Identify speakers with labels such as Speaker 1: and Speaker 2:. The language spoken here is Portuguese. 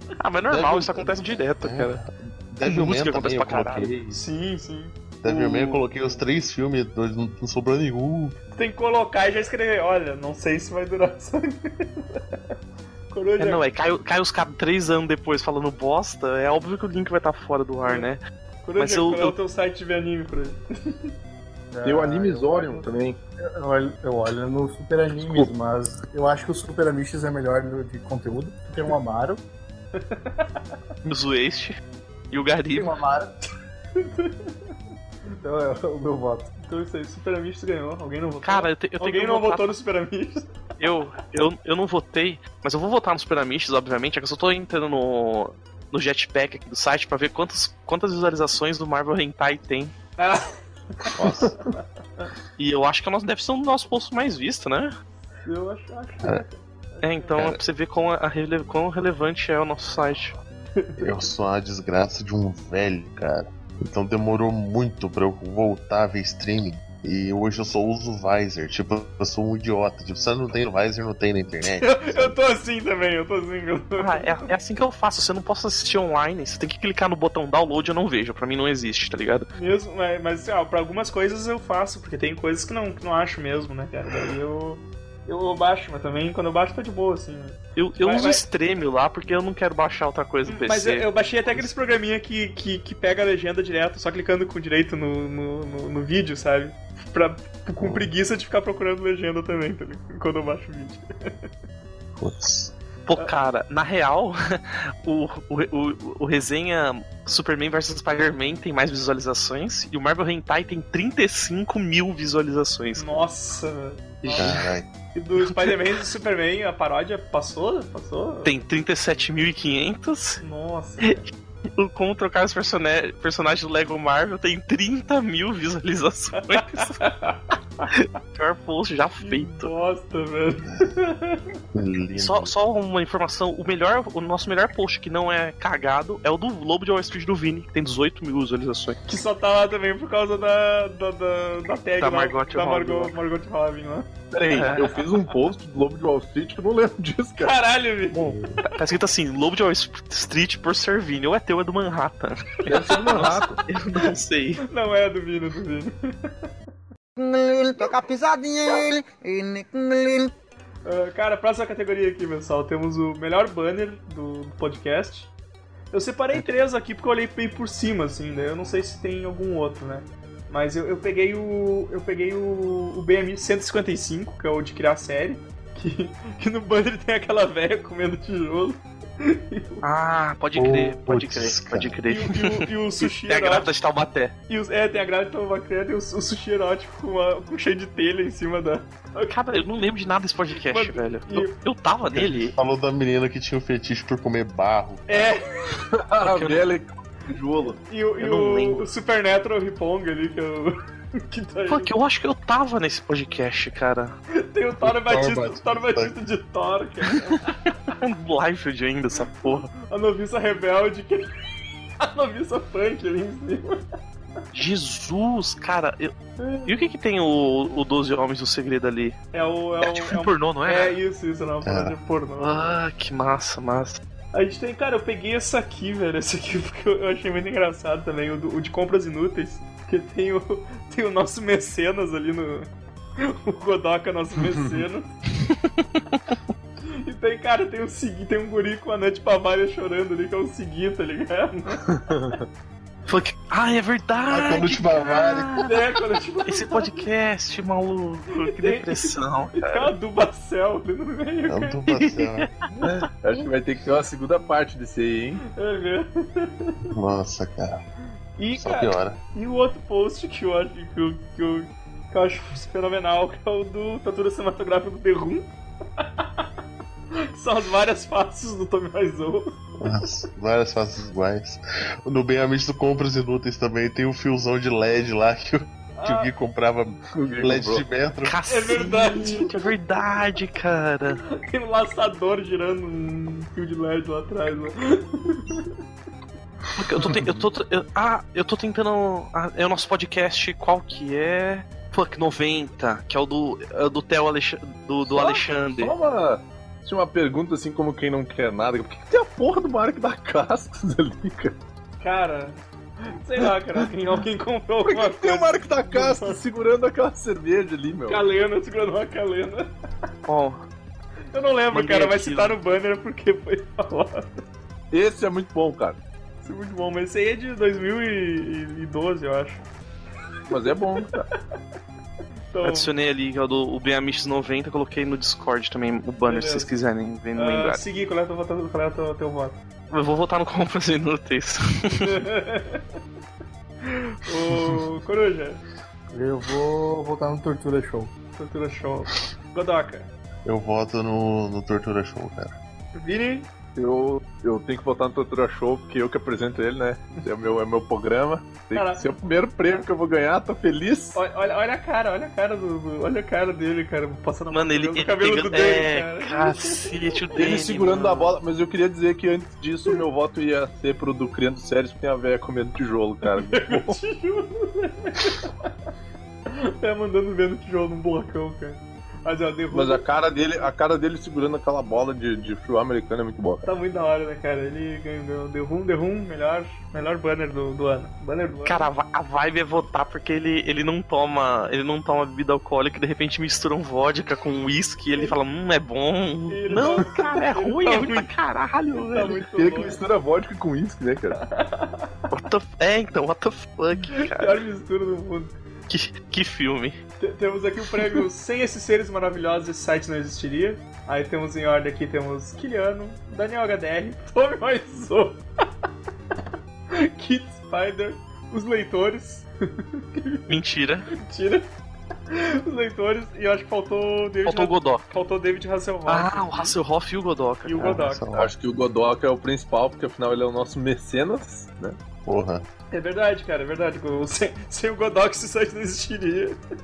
Speaker 1: Ah, mas é normal,
Speaker 2: Deve-
Speaker 1: isso acontece direto,
Speaker 2: É.
Speaker 1: cara.
Speaker 2: Devilman
Speaker 1: Música acontece
Speaker 2: também eu
Speaker 1: pra caralho.
Speaker 2: coloquei.
Speaker 3: Sim, sim.
Speaker 2: Devilman eu coloquei os três filmes, dois, não, não sobrou nenhum.
Speaker 3: Tem que colocar e já escrever. Olha, não sei se vai durar essa. Coruja.
Speaker 1: É, não, é, cai, cai os caras três anos depois falando bosta, é óbvio que o link vai estar fora do ar, né?
Speaker 3: Coruja,
Speaker 1: mas eu-
Speaker 3: qual é o
Speaker 1: eu-
Speaker 3: teu site de anime, Coruja?
Speaker 4: Tem o
Speaker 3: Ah,
Speaker 4: Animizorium também.
Speaker 5: Eu Ah, olho, eu olho no Super Animes, mas eu acho que o Super Amishes é melhor no- de conteúdo. Tem o Amaro,
Speaker 3: É.
Speaker 1: O Zueste e o
Speaker 5: tem
Speaker 1: Gariba.
Speaker 5: o Amaro. então é o meu voto.
Speaker 3: Então isso aí, Super Amistos ganhou. Alguém não votou?
Speaker 1: Cara, eu, te, eu tenho
Speaker 3: Alguém
Speaker 1: que
Speaker 3: não
Speaker 1: votar.
Speaker 3: votou no Super Amistos?
Speaker 1: Eu, eu, eu não votei, mas eu vou votar nos Superamistes, obviamente, é que eu só tô entrando no, no jetpack aqui do site pra ver quantos, quantas visualizações do Marvel Hentai tem.
Speaker 3: Ah.
Speaker 2: Nossa.
Speaker 1: E eu acho que o nosso, deve ser um o nosso posto mais visto, né?
Speaker 3: Eu acho, acho que
Speaker 2: Cara.
Speaker 1: É, então
Speaker 2: Cara.
Speaker 1: é pra você ver quão, a rele- quão relevante é o nosso site.
Speaker 2: Eu sou a desgraça de um velho, cara. Então demorou muito pra eu voltar a ver streaming. E hoje eu só uso o Visor. Tipo, eu sou um idiota. Tipo, se eu não tem no Visor, não tem na internet.
Speaker 3: Eu tô assim também, eu tô assim. Eu tô...
Speaker 1: Ah, é, é assim que eu faço, você não pode assistir online, você tem que clicar no botão download, eu não vejo, pra mim não existe, tá ligado?
Speaker 3: Mesmo, mas, mas assim, ó, pra algumas coisas eu faço, porque tem coisas que não, que não acho mesmo, né, cara? Daí eu, eu baixo, mas também quando eu baixo tá de boa, assim. né?
Speaker 1: Eu, eu
Speaker 3: Vai,
Speaker 1: uso
Speaker 3: vai.
Speaker 1: Stremio lá porque eu não quero baixar outra coisa no PC.
Speaker 3: Mas eu, eu baixei até aqueles programinha que, que, que pega a legenda direto, só clicando com direito no, no, no- no vídeo, sabe? Pra, com preguiça de ficar procurando legenda também, tá ligado? Quando eu baixo o vídeo.
Speaker 2: Putz.
Speaker 1: Pô, cara, na real, o, o, o, o resenha Superman vs Spider-Man tem mais visualizações e o Marvel Hentai tem 35 mil visualizações.
Speaker 3: Nossa! nossa.
Speaker 2: Caralho.
Speaker 3: E do Spider-Man e do Superman, a paródia passou? Passou?
Speaker 1: Tem 37.500
Speaker 3: Nossa, cara.
Speaker 1: o Como Trocar os persone- Personagens do Lego Marvel tem 30 mil visualizações. Pior post já
Speaker 3: que
Speaker 1: feito.
Speaker 3: bosta, velho.
Speaker 2: Lindo.
Speaker 1: Só, só uma informação, o melhor, o nosso melhor post que não é cagado é o do Lobo de Wall Street do Vini, que tem 18 mil visualizações.
Speaker 3: Que só tá lá também por causa da, da, da, da tag
Speaker 1: Da
Speaker 3: lá,
Speaker 1: Margot
Speaker 3: da Margot,
Speaker 1: Robbie né?
Speaker 3: Margot né? Robin lá.
Speaker 4: Peraí,
Speaker 1: É.
Speaker 4: eu fiz um post do Lobo de Wall Street que eu não lembro disso, cara.
Speaker 3: Caralho, velho.
Speaker 1: Tá, tá escrito assim, Lobo de Wall Street por ser Vini, ou é teu, ou é do Manhattan.
Speaker 4: Deve ser do Manhattan.
Speaker 1: Eu não sei.
Speaker 3: Não é do Vini, é do Vini.
Speaker 6: Toca a pisadinha, ele.
Speaker 3: Ah, cara, próxima categoria aqui, pessoal. Temos o melhor banner do, do podcast. Eu separei três aqui porque eu olhei bem por cima, assim, né? Eu não sei se tem algum outro, né? Mas eu, eu peguei o. Eu peguei o, o BMI 155, que é o de criar série. Que, que no banner tem aquela velha comendo tijolo.
Speaker 1: Ah, pode
Speaker 2: Pô,
Speaker 1: crer, pode
Speaker 2: putz,
Speaker 1: crer,
Speaker 2: cara.
Speaker 1: pode
Speaker 3: E,
Speaker 1: crer.
Speaker 3: o- e o, e o sushi
Speaker 1: Tem a
Speaker 3: erótico.
Speaker 1: grávida de Taubaté.
Speaker 3: E os- é, tem a grade tão bacana e o, o sushi erótico com, a- com cheio de telha em cima da.
Speaker 1: Cara, eu não lembro de nada desse podcast,
Speaker 3: Mano,
Speaker 1: velho.
Speaker 3: e-
Speaker 1: Eu, eu tava nele.
Speaker 2: Falou da menina que tinha o fetiche por comer barro.
Speaker 3: É,
Speaker 4: A velha que é tijolo.
Speaker 3: e, o- e
Speaker 1: Eu não
Speaker 3: o,
Speaker 1: lembro.
Speaker 3: o Supernatural Riponga ali, que é o. Que tá aí.
Speaker 1: Pô, que eu acho que eu tava nesse podcast, cara.
Speaker 3: Tem o Toro
Speaker 2: Thor
Speaker 3: Batista, o
Speaker 2: Batista.
Speaker 3: Toro Batista de Toro, que é
Speaker 1: Live ainda, essa porra.
Speaker 3: a noviça rebelde, que é a noviça punk ali em cima.
Speaker 1: Jesus, cara. eu- E o que que tem o, o 12 Homens do Segredo ali?
Speaker 3: É o.
Speaker 1: É,
Speaker 3: É, o, é,
Speaker 1: tipo filme
Speaker 3: um-
Speaker 1: pornô, não
Speaker 3: é
Speaker 1: é?
Speaker 3: isso, isso, não, é de pornô.
Speaker 1: Ah, que massa, massa.
Speaker 3: A gente tem, cara, eu peguei essa aqui, velho, essa aqui, porque eu eu achei muito engraçado também, o, do- o de compras inúteis, que tem o, tem o nosso mecenas ali no... O Godoka, nosso mecenas. e tem, cara, tem um Segui, tem um guri com a Nete Pavária chorando ali, que é o Segui, tá ligado?
Speaker 1: Foi que- Ah, é verdade!
Speaker 2: Ah, quando te bavarem.
Speaker 3: É, quando, tipo,
Speaker 1: Esse podcast, maluco, que depressão.
Speaker 3: e tem uma Dubacel ali no meio,
Speaker 2: Não
Speaker 3: cara.
Speaker 2: tô passando.
Speaker 4: Acho que vai ter que ter uma segunda parte desse aí, hein?
Speaker 3: É mesmo.
Speaker 2: Nossa, cara.
Speaker 3: E,
Speaker 2: Só
Speaker 3: cara,
Speaker 2: piora.
Speaker 3: E o outro post que eu acho que eu, que eu, que eu acho fenomenal, que é o do Tatura Cinematográfica do The Room. São as várias faces do Tommy Wiseau.
Speaker 2: Nossa, várias faces iguais. No bem amigo do compras inúteis também tem um fiozão de LED lá que o, que o
Speaker 3: Ah,
Speaker 2: Gui comprava LED de metro.
Speaker 1: Cacete,
Speaker 3: É verdade.
Speaker 1: É verdade, cara.
Speaker 3: tem um laçador girando um fio de LED lá atrás. Né?
Speaker 1: Eu tô, te- eu tô, eu- ah, eu tô tentando. ah, é o nosso podcast, qual que é? Fuck, 90, que é o do, é o do Theo Alex, do, do
Speaker 4: Só-
Speaker 1: Alexandre.
Speaker 4: Só uma, tinha uma pergunta assim, como quem não quer nada. Por que, que tem a porra do Mark da Cascos ali, cara?
Speaker 3: Cara, sei lá, cara. Alguém, alguém comprou
Speaker 4: Por
Speaker 3: alguma
Speaker 4: que, que tem o
Speaker 3: coisa.
Speaker 4: Mark da Cascos segurando aquela cerveja ali, meu?
Speaker 3: Calena, segurando uma calena.
Speaker 1: Ó,
Speaker 3: Eu não lembro,
Speaker 1: Mandei
Speaker 3: cara, mas
Speaker 1: aqui,
Speaker 3: se
Speaker 1: ó.
Speaker 3: tá no banner é porque foi falado.
Speaker 4: Esse é muito bom, cara.
Speaker 3: Isso é muito bom, mas esse aí é de 2012, eu acho.
Speaker 4: Mas é bom, cara.
Speaker 3: Então,
Speaker 1: Adicionei ali ó, do, o BMX 90, coloquei no Discord também o banner, se vocês quiserem ver,
Speaker 3: ah,
Speaker 1: lembrar.
Speaker 3: seguir, qual é o teu voto? Qual é o teu- teu voto?
Speaker 1: Eu vou voltar no compras e no texto.
Speaker 3: o Coruja,
Speaker 5: Eu vou voltar no Tortura Show.
Speaker 3: tortura show. Godoka,
Speaker 2: Eu voto no, no Tortura Show, cara.
Speaker 3: Vini,
Speaker 4: Eu, eu tenho que votar no Tortura Show, porque eu que apresento ele, né? É o meu, é o meu programa. Tem
Speaker 3: Cara.
Speaker 4: que ser o primeiro prêmio que eu vou ganhar, tô feliz.
Speaker 3: olha, olha- olha a cara, olha a cara do, do- Olha a cara dele, cara, passando a mão
Speaker 1: Mano, ele,
Speaker 3: no
Speaker 1: ele
Speaker 3: cabelo do
Speaker 1: pegando.
Speaker 3: dele,
Speaker 1: é,
Speaker 3: cara.
Speaker 1: cacete, o dele.
Speaker 4: Ele segurando
Speaker 1: mano.
Speaker 4: a bola, mas eu queria dizer que antes disso meu voto ia ser pro do Criando Sérios, porque tem a véia comendo tijolo, cara.
Speaker 3: Tá mandando vendo tijolo num blocão, cara. Mas ó, derruba.
Speaker 4: Mas a cara dele, a cara dele segurando aquela bola de, de futebol americano é muito boa, cara.
Speaker 3: Tá muito da hora, né, cara? Ele ganhou The Room, The Room, melhor, melhor banner do, do ano. Banner do ano.
Speaker 1: Cara, a vi- a vibe é votar porque ele, ele não toma. Ele não toma bebida alcoólica e de repente misturam vodka com uísque e ele fala, hum, é bom.
Speaker 3: Ele
Speaker 1: não,
Speaker 3: tá-
Speaker 1: cara, é
Speaker 3: ele
Speaker 1: ruim,
Speaker 3: tá
Speaker 1: é ruim pra
Speaker 3: muito-
Speaker 1: caralho,
Speaker 3: tá
Speaker 1: velho.
Speaker 3: muito
Speaker 4: Ele que
Speaker 3: bom.
Speaker 4: mistura vodka com uísque, né, cara?
Speaker 1: What the f- É, então, what the fuck, cara.
Speaker 3: Pior mistura do mundo.
Speaker 1: Que, que filme.
Speaker 3: T- Temos aqui o prêmio Sem esses seres maravilhosos, esse site não existiria. Aí temos em ordem aqui, temos Kiliano, Daniel HDR, Tommy Wiseau, Kid Spider, os leitores,
Speaker 1: Mentira.
Speaker 3: mentira, os leitores, e eu acho que faltou o David,
Speaker 1: Faltou o Godot.
Speaker 3: Ra- faltou o David Hasselhoff
Speaker 1: Ah, é, o Hasselhoff e o Godoka.
Speaker 3: e o Godox.
Speaker 2: Nossa,
Speaker 4: Acho que o Godoka é o principal, porque afinal ele é o nosso mecenas, né?
Speaker 2: porra.
Speaker 3: É verdade, cara, é verdade. O- Sem, sem o Godox esse site não existiria.